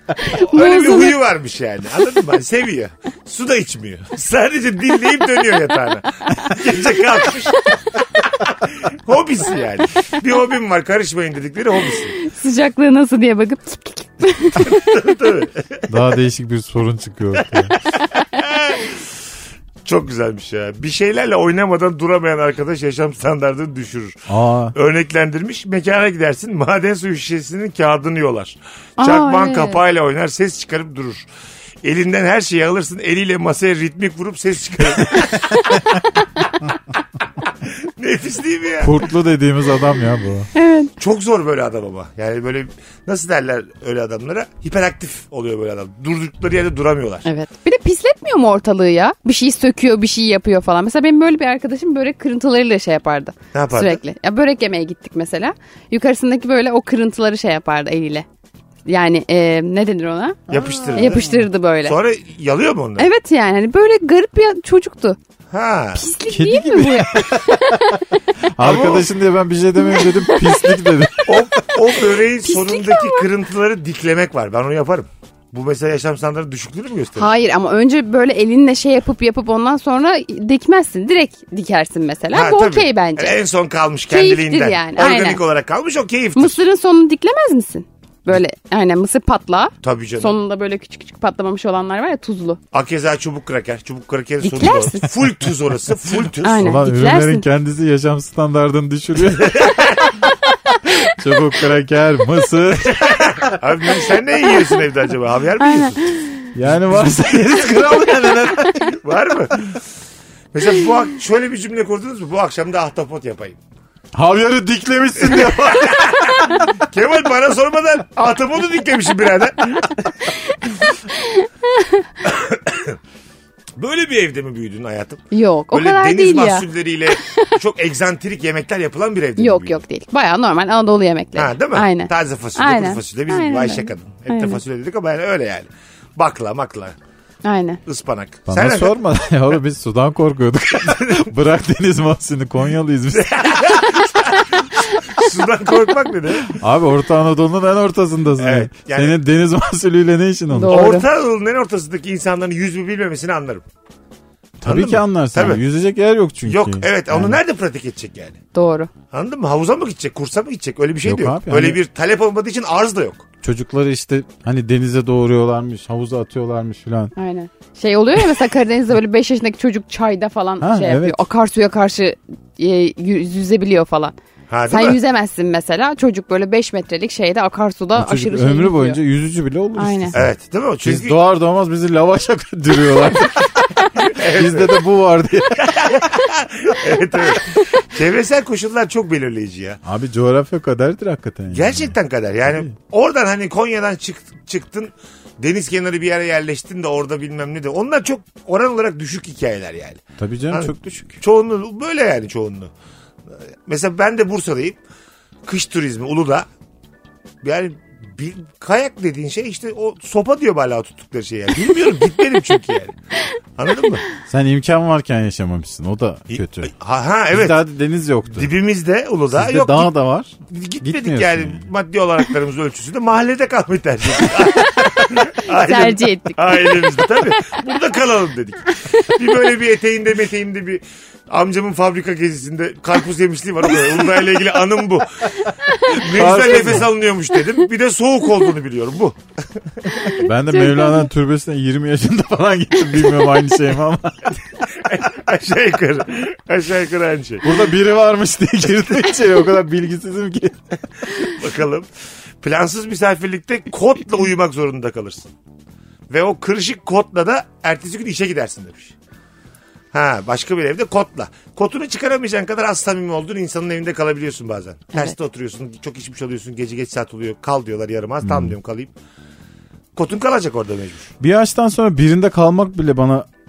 Öyle bir Bozulur. huyu varmış yani. Anladın mı? Hani Seviyor. Su da içmiyor. Sadece dinleyip dönüyor yatağına. Gece kalkmış. hobisi yani. Bir hobim var karışmayın dedikleri hobisi. Sıcaklığı nasıl diye bakıp Daha değişik bir sorun çıkıyor. ortaya. Çok güzelmiş ya. Bir şeylerle oynamadan duramayan arkadaş yaşam standartını düşürür. Aa, Örneklendirmiş mekana gidersin maden suyu şişesinin kağıdını yolar. Aa, Çakman evet. kapağıyla oynar ses çıkarıp durur. Elinden her şeyi alırsın eliyle masaya ritmik vurup ses çıkarır. Nefis değil mi ya? kurtlu dediğimiz adam ya bu. Çok zor böyle adam ama. Yani böyle nasıl derler öyle adamlara? Hiperaktif oluyor böyle adam. Durdukları yerde duramıyorlar. Evet. Bir de pisletmiyor mu ortalığı ya? Bir şey söküyor, bir şey yapıyor falan. Mesela benim böyle bir arkadaşım börek kırıntılarıyla şey yapardı. Ne yapardı? Sürekli. Ya börek yemeye gittik mesela. Yukarısındaki böyle o kırıntıları şey yapardı eliyle. Yani e, ne denir ona? Yapıştırır. Yapıştırırdı böyle. Sonra yalıyor mu onları? Evet yani hani böyle garip bir çocuktu. Ha. Pislik Kedi değil mi bu? ya? Arkadaşın diye ben bir şey demeyeyim dedim pislik dedi. O, o böreğin sonundaki kırıntıları diklemek var. Ben onu yaparım. Bu mesela yaşam standartı düşüklüğünü mü gösteriyor? Hayır ama önce böyle elinle şey yapıp yapıp ondan sonra dikmezsin. Direkt dikersin mesela. Ha, bu tabii. okey bence. En son kalmış Keyiftir kendiliğinden. yani, Organik aynen. olarak kalmış o keyiftir. Mısırın sonunu diklemez misin? Böyle aynen mısır patlağı. Tabii canım. Sonunda böyle küçük küçük patlamamış olanlar var ya tuzlu. Akeza çubuk kraker. Çubuk krakerin sonunda. Diklersin. o. Full tuz orası. Full tuz. Aynen Ulan diklersin. ürünlerin kendisi yaşam standartını düşürüyor. Çubuk kraker, mısır. Abi sen ne yiyorsun evde acaba? Havyar mı Aynen. yiyorsun? Yani varsa yeriz kral yani. Neden? Var mı? Mesela bu ak- şöyle bir cümle kurdunuz mu? Bu akşam da ahtapot yapayım. Havyarı diklemişsin diye. Kemal bana sormadan ahtapotu diklemişim birader. Böyle bir evde mi büyüdün hayatım? Yok o Böyle kadar deniz değil ya. mahsulleriyle çok egzantrik yemekler yapılan bir evde mi Yok büyüdün? yok değil. Baya normal Anadolu yemekleri. Ha değil mi? Aynen. Taze fasulye, Aynen. kuru fasulye bizim gibi Aynen Ayşe öyle. kadın. Hep de Aynen. fasulye dedik ama yani öyle yani. Bakla makla, Aynen. ıspanak. Bana ne- sorma. Yavrum biz sudan korkuyorduk. Bırak deniz mahsulünü Konyalıyız biz. Sudan korkmak ne demek? Abi Orta Anadolu'nun en ortasındasın. Evet, yani. yani- Senin deniz mahsulüyle ne işin olur? Doğru. Orta Anadolu'nun en ortasındaki insanların yüzümü bilmemesini anlarım. Tabii Anladın ki mı? anlarsın. Tabii. Yüzecek yer yok çünkü. Yok evet onu nerede pratik edecek yani? Doğru. Anladın mı? Havuza mı gidecek? Kursa mı gidecek? Öyle bir şey Yok de yok. abi, Öyle hani- bir talep olmadığı için arz da yok. Çocukları işte hani denize doğuruyorlarmış, havuza atıyorlarmış filan. Aynen. Şey oluyor ya mesela Karadeniz'de böyle 5 yaşındaki çocuk çayda falan Ha, şey evet. yapıyor. Akarsuya karşı e, yüz- yüzebiliyor falan. Ha, Sen değil mi? yüzemezsin mesela. Çocuk böyle 5 metrelik şeyde akarsuda Çocuk aşırı şey ömrü yüzüyor. boyunca yüzücü bile olur Aynen. işte. Evet değil mi? Çünkü Biz doğar doğmaz bizi lavaşa dürüyorlar. Bizde de bu var diye. evet, evet. çevresel koşullar çok belirleyici ya. Abi coğrafya kaderdir hakikaten. yani. Gerçekten kadar. Yani oradan hani Konya'dan çık- çıktın deniz kenarı bir yere yerleştin de orada bilmem ne de. Onlar çok oran olarak düşük hikayeler yani. Tabii canım Hani çok düşük. Çoğunluğu böyle yani çoğunluğu. Mesela ben de Bursa'dayım. Kış turizmi Uludağ. Yani bir, kayak dediğin şey işte o sopa diyor hala tuttukları şey yani. Bilmiyorum gitmedim çünkü yani. Anladın mı? Sen imkan varken yaşamamışsın. O da kötü. Ha, ha Evet. evet. Bizde deniz yoktu. Dibimizde Uludağ Bizde yok. dağ da var. Gitmedik Gitmiyorsun yani, yani. maddi olaraklarımız ölçüsünde mahallede kalmayı tercih ettik. Ailem- Tercih ettik. Ailemizde tabii. Burada kalalım dedik. Bir böyle bir eteğinde meteğimde bir amcamın fabrika gezisinde karpuz yemişliği var. Uludağ ile ilgili anım bu. Ne güzel Karpuz nefes alınıyormuş dedim. Bir de soğuk olduğunu biliyorum bu. Ben de Mevlana türbesine 20 yaşında falan gittim. Bilmiyorum aynı şey mi ama. Aşağı yukarı. Aşağı yukarı aynı şey. Burada biri varmış diye girdim içeri. O kadar bilgisizim ki. Bakalım. Plansız misafirlikte kotla uyumak zorunda kalırsın. Ve o kırışık kotla da ertesi gün işe gidersin demiş. Ha başka bir evde kotla. Kotunu çıkaramayacağın kadar az samimi olduğun insanın evinde kalabiliyorsun bazen. Terste oturuyorsun, çok içmiş oluyorsun, gece geç saat oluyor. Kal diyorlar yarım az, tamam diyorum kalayım. Kotun kalacak orada mecbur. Bir yaştan sonra birinde kalmak bile bana